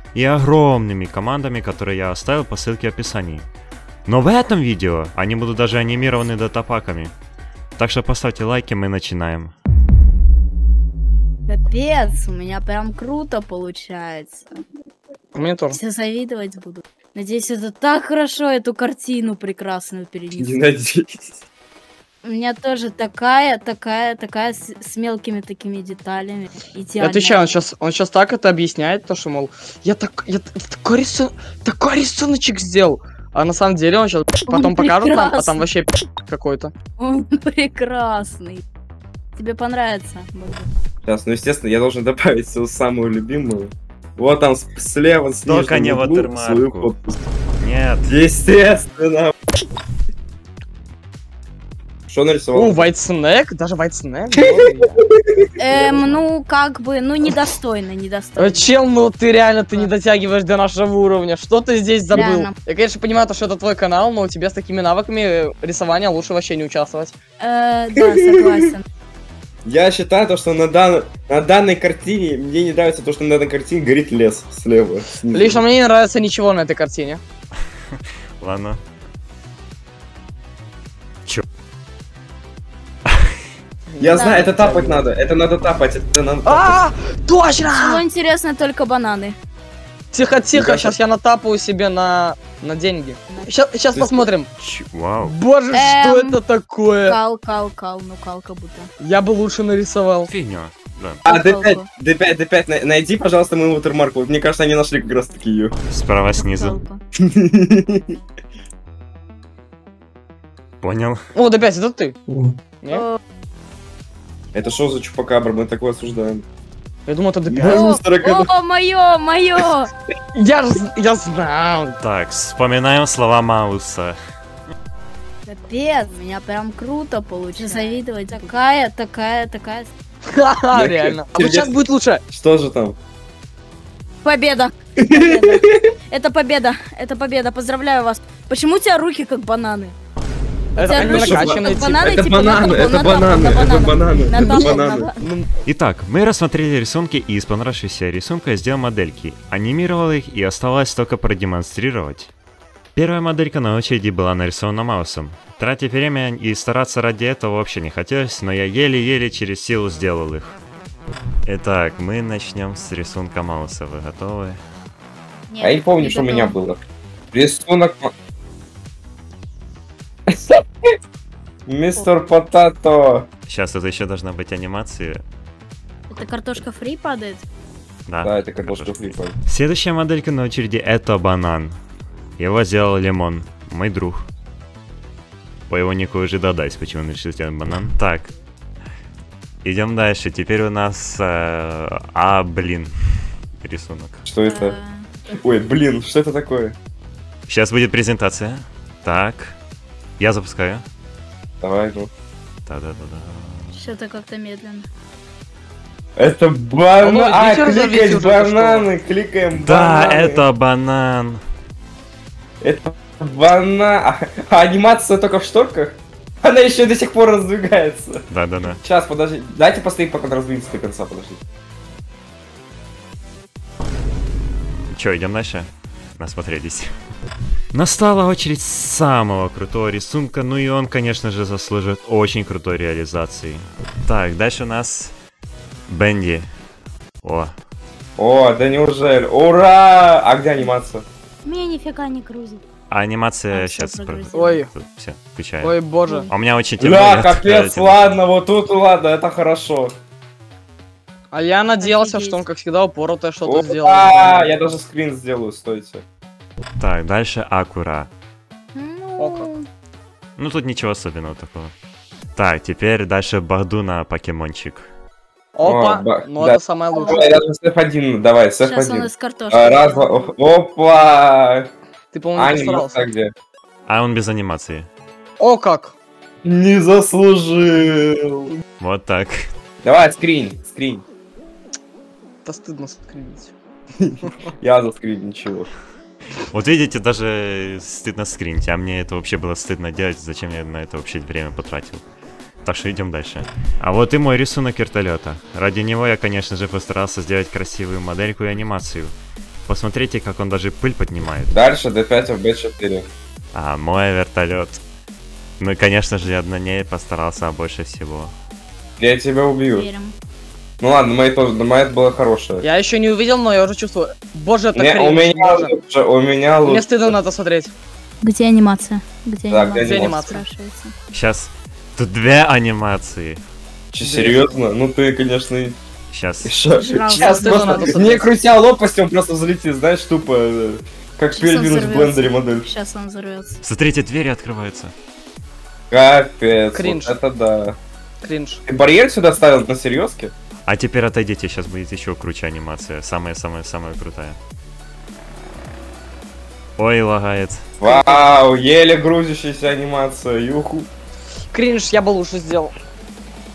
и огромными командами, которые я оставил по ссылке в описании. Но в этом видео они будут даже анимированы датапаками. Так что поставьте лайки, мы начинаем. Капец, у меня прям круто получается. У меня тоже. Все завидовать будут. Надеюсь, это так хорошо эту картину прекрасную Не перенесу. надейтесь. У меня тоже такая, такая, такая с, с мелкими такими деталями. Я Идеально. отвечаю, он сейчас, он сейчас так это объясняет, то что, мол, я, так, я т- такой, рисун, такой рисуночек сделал. А на самом деле он сейчас потом покажет нам, а там вообще какой-то. Он прекрасный. Тебе понравится. Сейчас, ну естественно, я должен добавить свою самую любимую. Вот там слева, с Только не ватермарку. Нет. Естественно. Что нарисовал? О, White Snake, даже White Snake. Эм, ну, как бы, ну, недостойно, недостойно. Э, Чел, ну ты реально ты не дотягиваешь до нашего уровня. Что ты здесь забыл? Я, конечно, понимаю, то, что это твой канал, но у тебя с такими навыками рисования лучше вообще не участвовать. Э, да, согласен. Я считаю, то, что на, дан... на данной картине мне не нравится то, что на данной картине горит лес слева. снизу. Лично мне не нравится ничего на этой картине. Ладно. Я Да. знаю, это тапать надо. Это надо тапать. Это надо тапать. А, Всего точно! интересно только бананы. Тихо, тихо, сейчас я натапаю себе на, на деньги. Сейчас, Ты- посмотрим. Ч- Вау. Боже, что Эм, это такое? Кал, кал, кал, ну кал как будто. Я бы лучше нарисовал. Фигня. Да. А, Кал, D5, кал, D5, D5, най- найди, пожалуйста, мою ватермарку. Мне кажется, они нашли как раз таки ее. Справа снизу. Понял. О, да опять, это ты. Это что за чупакабра? Мы такое осуждаем. Я думал, это Да. D5. О, мое, мое! Я, ж- я знал. Так, вспоминаем слова Мауса. Капец, у меня прям круто получилось. Завидовать. Такая, такая, такая. Ха-ха, реально. А вот сейчас будет лучше. Что же там? Победа! Победа. Это победа, это победа, поздравляю вас. Почему у тебя руки как бананы? Это они накачанные, типа. бананы, Это бананы, это бананы, на это бананы. это бананы. Итак, мы рассмотрели рисунки и из понравившихся рисунка сделал модельки, анимировал их и оставалось только продемонстрировать. Первая моделька на очереди была нарисована Маусом. Тратить время и стараться ради этого вообще не хотелось, но я еле-еле через силу сделал их. Итак, мы начнем с рисунка Мауса. Вы готовы? Нет, А я не помню, не что у меня было. Рисунок... Мистер Потато. Сейчас тут еще должна быть анимация. Это картошка фри падает? Да, Да, это картошка картошка. фри. Следующая моделька на очереди это банан. Его сделал Лимон, мой друг. По его нику уже догадаюсь, почему он решил сделать банан. Так. Идем дальше. Теперь у нас... э, а, блин. Рисунок. Что это? Э, Ой, блин, что это такое? Сейчас будет презентация. Так. Я запускаю. Давай, ну. Да-да-да-да. Что-то как-то медленно. Это банан. А, кликать бананы, кликаем Да, бананы. это банан. Это банан. А, а анимация только в шторках? Она еще до сих пор раздвигается. Да-да-да. Сейчас, подожди. Дайте постоим, пока она раздвинется до конца, подожди. Че, идем дальше? Насмотрелись. Настала очередь самого крутого рисунка, ну и он, конечно же, заслужит очень крутой реализации. Так, дальше у нас Бенди. О, О, да неужели? Ура! А где анимация? Меня нифига не грузит. а анимация А, сейчас... прогрузила. Ой, Все, включаю. ой, боже. А у меня очень темно. Бля, я капец, ладно, вот тут ладно, это хорошо. А я надеялся, Офигеть. что он, как всегда, упоротое что-то сделал. Я даже скрин сделаю, стойте. Так, дальше Акура. Око. Ну, Ну тут ничего особенного такого. Так, теперь дальше Бахдуна покемончик. Опа, О, ба- ну да. это самое Давай, лучшее. даже с F1, давай, с сейчас он F1. из картошки. А, Раз, о- опа! Ты, по-моему, не Анимация где? А он без анимации. О, как! Не заслужил. Вот так. Давай, скрин, скрин. Это стыдно скринить. Я заскрин, ничего. Вот видите, даже стыдно скринить, а мне это вообще было стыдно делать, зачем я на это вообще время потратил. Так что идем дальше. А вот и мой рисунок вертолета. Ради него я, конечно же, постарался сделать красивую модельку и анимацию. Посмотрите, как он даже пыль поднимает. Дальше D5 в B4. А мой вертолет. Ну и, конечно же, я на ней постарался больше всего. Я тебя убью. Верим. Ну ладно, моя тоже, моя была хорошая. Я еще не увидел, но я уже чувствую. Боже, это Не, у меня боже. лучше, у меня Мне лучше. стыдно надо смотреть. Где анимация? Где Так, где анимация? анимация? Спрашивается. Сейчас. Тут две анимации. Че, серьезно? Ну ты, конечно, и- Сейчас. Сейчас надо просто, не крутя лопастью, он просто взлетит, знаешь, тупо, э, как Сейчас передвинуть в блендере модель. Сейчас он взорвется. Смотрите, двери открываются. Капец, Кринж. вот это да. Кринж. Ты барьер сюда ставил на серьезке? А теперь отойдите, сейчас будет еще круче анимация. Самая-самая-самая крутая. Ой, лагает. Вау, еле грузящаяся анимация, юху. Кринж, я бы лучше сделал.